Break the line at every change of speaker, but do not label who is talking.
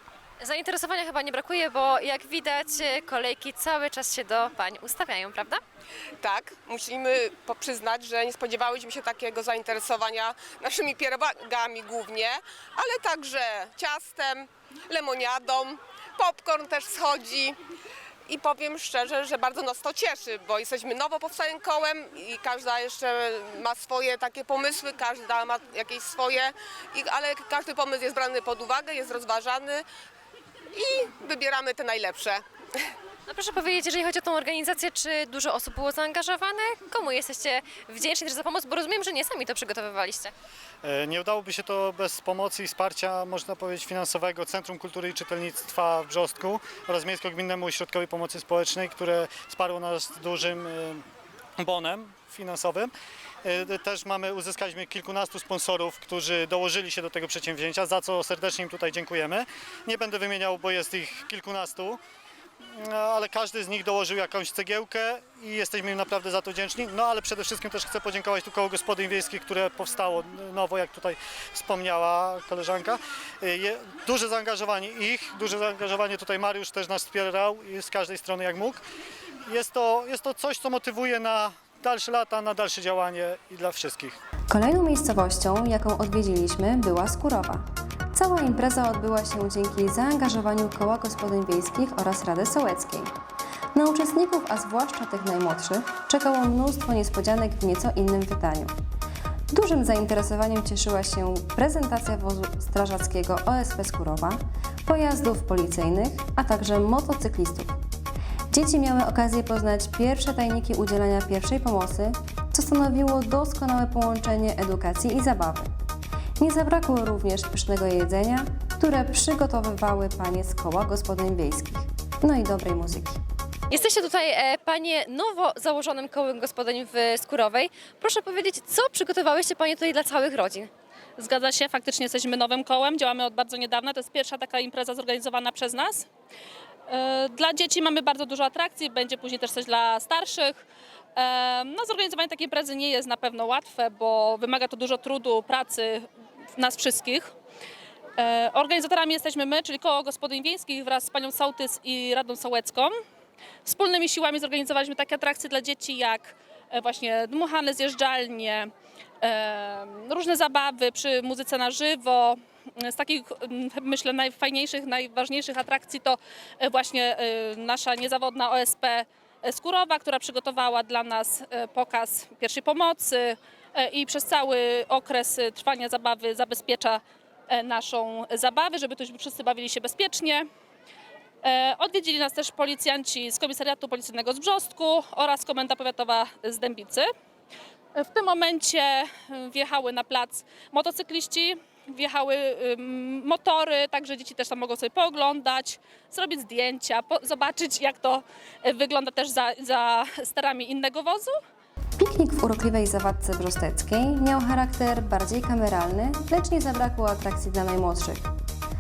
Zainteresowania chyba nie brakuje, bo jak widać kolejki cały czas się do Pań ustawiają, prawda?
Tak, musimy przyznać, że nie spodziewałyśmy się takiego zainteresowania naszymi pierogami głównie, ale także ciastem, lemoniadą, popcorn też schodzi. I powiem szczerze, że bardzo nas to cieszy, bo jesteśmy nowo powstałym kołem i każda jeszcze ma swoje takie pomysły, każda ma jakieś swoje, ale każdy pomysł jest brany pod uwagę, jest rozważany i wybieramy te najlepsze.
No proszę powiedzieć, jeżeli chodzi o tą organizację, czy dużo osób było zaangażowane? Komu jesteście wdzięczni też za pomoc? Bo rozumiem, że nie sami to przygotowywaliście.
E, Nie udałoby się to bez pomocy i wsparcia, można powiedzieć, finansowego Centrum Kultury i Czytelnictwa w Brzostku oraz Miejsko-Gminnemu Ośrodkowi Pomocy Społecznej, które wsparło nas dużym e, bonem finansowym. E, Też mamy, uzyskaliśmy kilkunastu sponsorów, którzy dołożyli się do tego przedsięwzięcia, za co serdecznie im tutaj dziękujemy. Nie będę wymieniał, bo jest ich kilkunastu. No, ale każdy z nich dołożył jakąś cegiełkę i jesteśmy im naprawdę za to wdzięczni. No ale przede wszystkim też chcę podziękować tu koło gospodyń wiejskich, które powstało nowo, jak tutaj wspomniała koleżanka. Je- Duże zaangażowanie ich, duże zaangażowanie tutaj Mariusz też nas wspierał z każdej strony jak mógł. Jest to, jest to coś, co motywuje na dalsze lata, na dalsze działanie i dla wszystkich.
Kolejną miejscowością, jaką odwiedziliśmy, była Skurowa. Cała impreza odbyła się dzięki zaangażowaniu Koła Gospodyń Wiejskich oraz Rady Sołeckiej. Na uczestników, a zwłaszcza tych najmłodszych, czekało mnóstwo niespodzianek w nieco innym wydaniu. Dużym zainteresowaniem cieszyła się prezentacja wozu strażackiego OSP Skurowa, pojazdów policyjnych, a także motocyklistów. Dzieci miały okazję poznać pierwsze tajniki udzielania pierwszej pomocy, co stanowiło doskonałe połączenie edukacji i zabawy. Nie zabrakło również pysznego jedzenia, które przygotowywały panie z koła gospodyń wiejskich, no i dobrej muzyki.
Jesteście tutaj, e, Panie, nowo założonym kołem gospodyń w Skurowej. Proszę powiedzieć, co przygotowałyście Panie tutaj dla całych rodzin?
Zgadza się, faktycznie jesteśmy nowym kołem, działamy od bardzo niedawna. To jest pierwsza taka impreza zorganizowana przez nas. E, Dla dzieci mamy bardzo dużo atrakcji, będzie później też coś dla starszych. E, No, zorganizowanie takiej imprezy nie jest na pewno łatwe, bo wymaga to dużo trudu, pracy nas wszystkich. E, Organizatorami jesteśmy my, czyli Koło Gospodyń Wiejskich wraz z panią Sołtys i Radą Sołecką. Wspólnymi siłami zorganizowaliśmy takie atrakcje dla dzieci jak właśnie dmuchane zjeżdżalnie, różne zabawy przy muzyce na żywo. Z takich mm, myślę najfajniejszych, najważniejszych atrakcji to e, właśnie e, nasza niezawodna OSP Skurowa, która przygotowała dla nas e, pokaz pierwszej pomocy e, i przez cały okres e, trwania zabawy zabezpiecza e, naszą zabawę, żeby wszyscy bawili się bezpiecznie. E, Odwiedzili nas też policjanci z Komisariatu Policyjnego z Brzostku oraz Komenda Powiatowa z Dębicy. E, W tym momencie e, wjechały na plac motocykliści, wjechały motory, także dzieci też tam mogą sobie pooglądać, zrobić zdjęcia, zobaczyć jak to e, wygląda też za, za sterami innego wozu.
Piknik w urokliwej zawadce brzosteckiej miał charakter bardziej kameralny, lecz nie zabrakło atrakcji dla najmłodszych.